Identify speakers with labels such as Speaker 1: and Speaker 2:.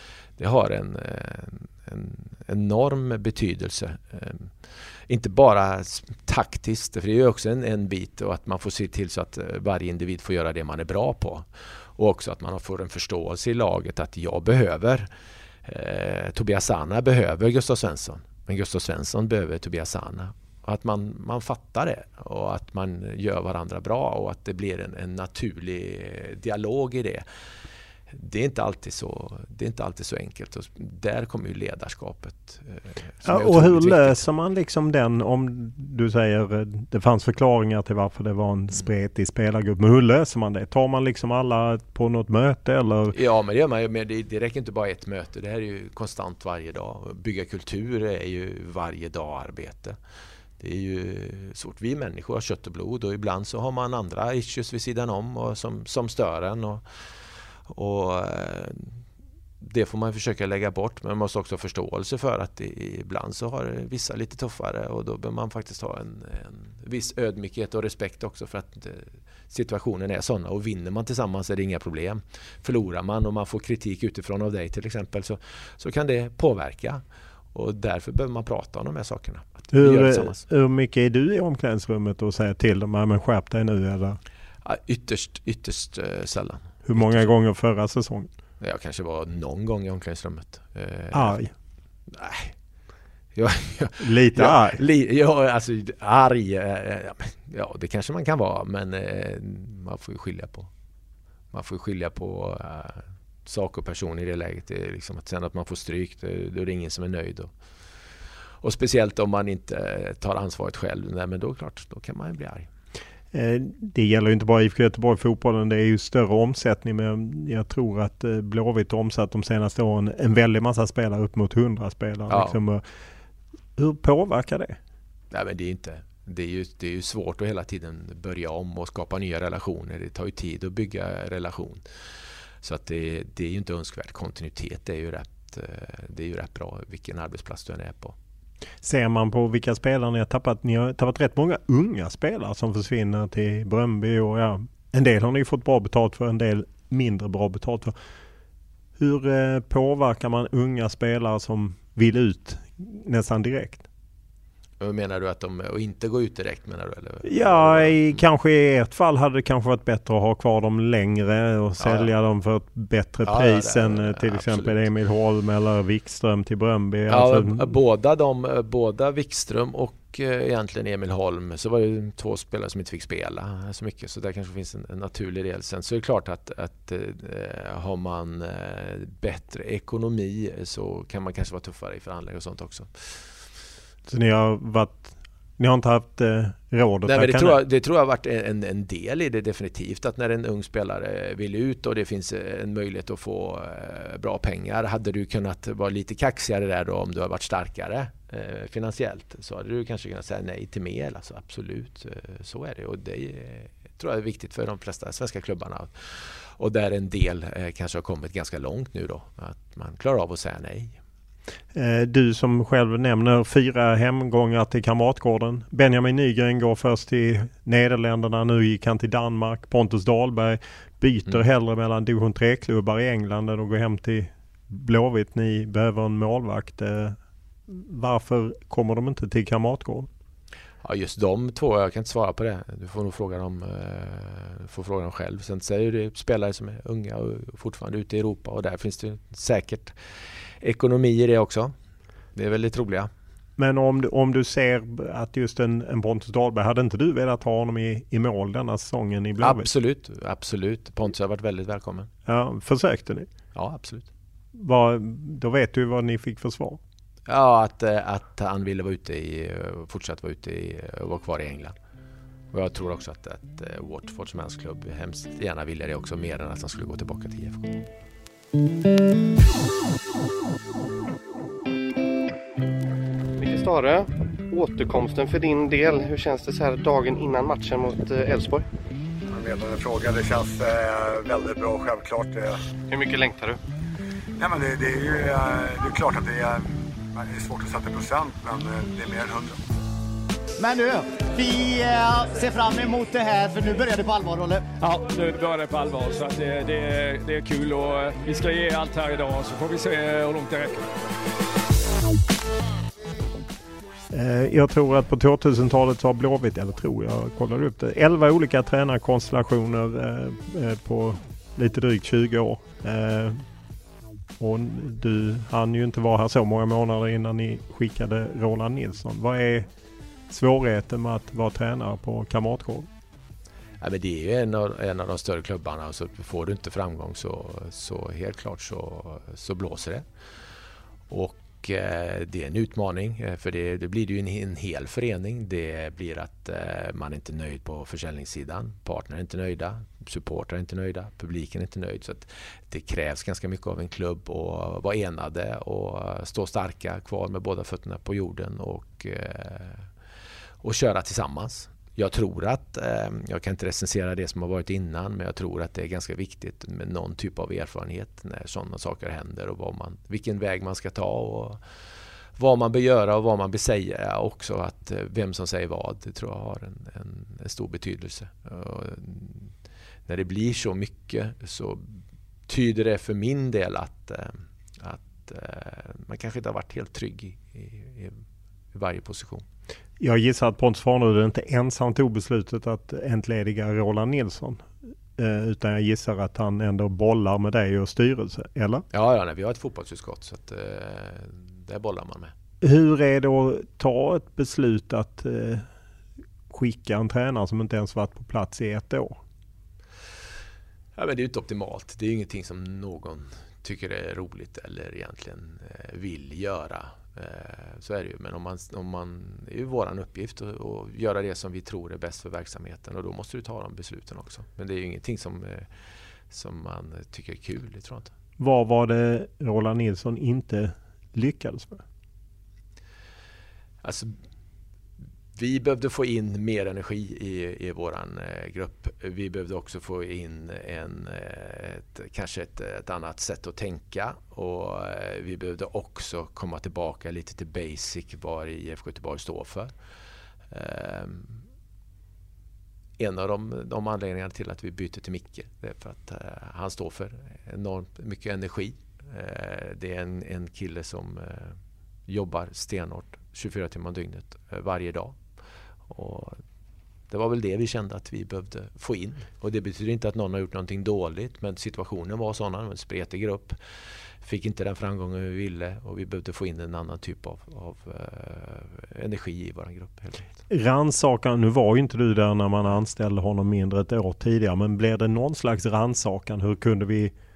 Speaker 1: Det har en, en, en enorm betydelse. Eh, inte bara taktiskt, för det är ju också en, en bit och att man får se till så att eh, varje individ får göra det man är bra på. Och också att man får en förståelse i laget att jag behöver eh, Tobias Sana behöver Gustav Svensson. Men Gustav Svensson behöver Tobias Sana. Och att man, man fattar det och att man gör varandra bra och att det blir en, en naturlig dialog i det det är inte alltid så, det är inte alltid så enkelt. Och där kommer ju ledarskapet.
Speaker 2: Eh, ja, och hur viktigt. löser man liksom den om du säger eh, det fanns förklaringar till varför det var en mm. spretig spelargrupp. Men hur löser man det? Tar man liksom alla på något möte eller?
Speaker 1: Ja men det gör man. Men det, det räcker inte bara ett möte. Det här är ju konstant varje dag. Bygga kultur är ju varje dag arbete. Det är ju svårt. Vi människor har kött och blod och ibland så har man andra issues vid sidan om och som, som stör en. Och, och eh, det får man försöka lägga bort men man måste också ha förståelse för att ibland så har vissa lite tuffare och då behöver man faktiskt ha en, en viss ödmjukhet och respekt också för att eh, situationen är sådana och vinner man tillsammans är det inga problem. Förlorar man och man får kritik utifrån av dig till exempel så, så kan det påverka och därför behöver man prata om de här sakerna.
Speaker 2: Hur, hur mycket är du i omklädningsrummet och säger till dem att skärp dig nu eller?
Speaker 1: Ja, ytterst, ytterst eh, sällan.
Speaker 2: Hur många gånger förra säsongen?
Speaker 1: Jag kanske var någon gång i omklädningsrummet.
Speaker 2: Eh, arg?
Speaker 1: Nej. Jag, jag,
Speaker 2: Lite jag, arg?
Speaker 1: Li, ja, alltså arg. Eh, ja, det kanske man kan vara men eh, man får ju skilja på. Man får skilja på uh, sak och person i det läget. Det är liksom att sen att man får stryk, då är det ingen som är nöjd. Och, och speciellt om man inte tar ansvaret själv. Nej, men då klart, då kan man bli arg.
Speaker 2: Eh, det gäller inte bara IFK Göteborg fotbollen. Det är ju större omsättning men jag tror att eh, Blåvitt har omsatt de senaste åren en väldig massa spelare upp mot 100 spelare. Ja. Liksom. Hur påverkar det?
Speaker 1: Nej, men det, är inte, det, är ju, det är ju svårt att hela tiden börja om och skapa nya relationer. Det tar ju tid att bygga relation. Så att det, det är ju inte önskvärt. Kontinuitet är ju rätt, eh, det är ju rätt bra vilken arbetsplats du än är på.
Speaker 2: Ser man på vilka spelare ni har tappat. Ni har tappat rätt många unga spelare som försvinner till Bröndby och ja, en del har ni fått bra betalt för, en del mindre bra betalt för. Hur eh, påverkar man unga spelare som vill ut nästan direkt?
Speaker 1: Menar du att de och inte gå ut direkt menar du? Eller?
Speaker 2: Ja, i, kanske i ett fall hade det kanske varit bättre att ha kvar dem längre och sälja ja. dem för ett bättre ja, pris än eh, till exempel Emil Holm eller Wikström till Bröndby.
Speaker 1: Ja, alltså... båda, de, eh, båda Wikström och eh, egentligen Emil Holm så var det två spelare som inte fick spela så mycket så där kanske finns en, en naturlig del. Sen så är det klart att, att har man bättre ekonomi så kan man kanske vara tuffare i förhandlingar och sånt också.
Speaker 2: Så ni har varit ni har inte haft eh, råd att
Speaker 1: Nej, men det, tror jag, det tror jag har varit en, en del i det definitivt. Att när en ung spelare vill ut och det finns eh, en möjlighet att få eh, bra pengar. Hade du kunnat vara lite kaxigare där då om du har varit starkare eh, finansiellt så hade du kanske kunnat säga nej till mer. Alltså, absolut, eh, så är det. Och det tror jag är viktigt för de flesta svenska klubbarna. Och där en del kanske har kommit ganska långt nu då. Att man klarar av att säga nej.
Speaker 2: Eh, du som själv nämner fyra hemgångar till Kamratgården. Benjamin Nygren går först till Nederländerna. Nu gick han till Danmark. Pontus Dahlberg byter mm. hellre mellan division 3-klubbar i England än att gå hem till Blåvitt. Ni behöver en målvakt. Eh, varför kommer de inte till Kamratgården?
Speaker 1: Ja, just de två, jag kan inte svara på det. Du får nog fråga dem, eh, får fråga dem själv. Sen så är det spelare som är unga och fortfarande ute i Europa och där finns det säkert ekonomi i det också. Det är väldigt roliga.
Speaker 2: Men om du, om du ser att just en, en Pontus Dahlberg, hade inte du velat ha honom i, i mål denna säsongen i Blåvitt?
Speaker 1: Absolut, absolut. Pontus har varit väldigt välkommen.
Speaker 2: Ja, försökte ni?
Speaker 1: Ja, absolut.
Speaker 2: Vad, då vet du vad ni fick för svar.
Speaker 1: Ja, att, att han ville vara ute i, fortsatt vara ute i, och vara kvar i England. Och jag tror också att, att eh, Watfords mansklubb hemskt gärna ville det också mer än att han skulle gå tillbaka till IFK.
Speaker 3: Micke Stare, återkomsten för din del. Hur känns det så här dagen innan matchen mot eh, Elfsborg?
Speaker 4: Inte fråga. Det känns eh, väldigt bra självklart.
Speaker 3: Hur mycket längtar du?
Speaker 4: Nej, men det, det är ju eh, det är klart att det är, det är svårt att sätta procent, men det är mer än hundra.
Speaker 5: Men nu, vi eh, ser fram emot det här för nu börjar det på allvar, Olle.
Speaker 6: Ja, nu börjar det på allvar så att det, det, det är kul och vi ska ge allt här idag så får vi se hur långt det räcker.
Speaker 2: Jag tror att på 2000-talet så har Blåvitt, eller tror jag, kollade upp det, 11 olika tränarkonstellationer på lite drygt 20 år. Och du hann ju inte vara här så många månader innan ni skickade Roland Nilsson. Vad är svårigheten med att vara tränare på Kamratgården?
Speaker 1: Ja, men det är ju en av, en av de större klubbarna så får du inte framgång så, så helt klart så, så blåser det. Och Eh, det är en utmaning eh, för det, det blir ju en, en, hel förening. Det blir att eh, man är inte nöjd på försäljningssidan. Partner är inte nöjda, supportrar är inte nöjda, publiken är inte nöjd. Så det krävs ganska mycket av en klubb att vara enade och stå starka kvar med båda fötterna på jorden och, eh, och köra tillsammans. Jag tror att, ehm, jag kan inte recensera det som har varit innan, men jag tror att det är ganska viktigt med någon typ av erfarenhet när sådana saker händer och vad man, vilken väg man ska ta och vad man bör göra och vad man bör säga också. Att eh, vem som säger vad, det tror jag har en, en, en stor betydelse. Och mm, när det blir så mycket så tyder det för min del att, eh, att eh, man kanske inte har varit helt trygg i, i, i varje position.
Speaker 2: Jag gissar att Pontus Farnerud inte ensam tog beslutet att entlediga Roland Nilsson. Eh, utan jag gissar att han ändå bollar med dig och styrelse, eller?
Speaker 1: Ja, ja nej, vi har ett fotbollsutskott så att, eh, det bollar man med.
Speaker 2: Hur är det att ta ett beslut att eh, skicka en tränare som inte ens varit på plats i ett år?
Speaker 1: Ja, men det är inte optimalt. Det är ingenting som någon tycker är roligt eller egentligen eh, vill göra. Eh, så är det ju. Men om man, om man, det är ju vår uppgift att, att, göra det som vi tror är bäst för verksamheten och då måste du ta de besluten också. Men det är ju ingenting som, eh, som man tycker är kul, det tror jag inte.
Speaker 2: Vad var det Roland Nilsson inte lyckades med?
Speaker 1: Alltså, vi behövde få in mer energi i, i vår eh, grupp. Vi behövde också få in en, eh, ett, kanske ett, ett, annat sätt att tänka och eh, vi behövde också komma tillbaka lite till basic vad IFK Göteborg står för. Ehm, en av de, de anledningarna till att vi byter till Micke det är för att han står för enormt mycket energi. Det är en, en kille som jobbar stenhårt 24 timmar om dygnet varje dag och det var väl det vi kände att vi behövde få in. Och det betyder inte att någon har gjort någonting dåligt men situationen var sån, en spretig grupp. Fick inte den framgången vi ville och vi behövde få in en annan typ av, av uh, energi i vår grupp.
Speaker 2: Rannsakan, nu var ju inte du där när man anställde honom mindre ett år tidigare men blev det någon slags rannsakan? Hur kunde vi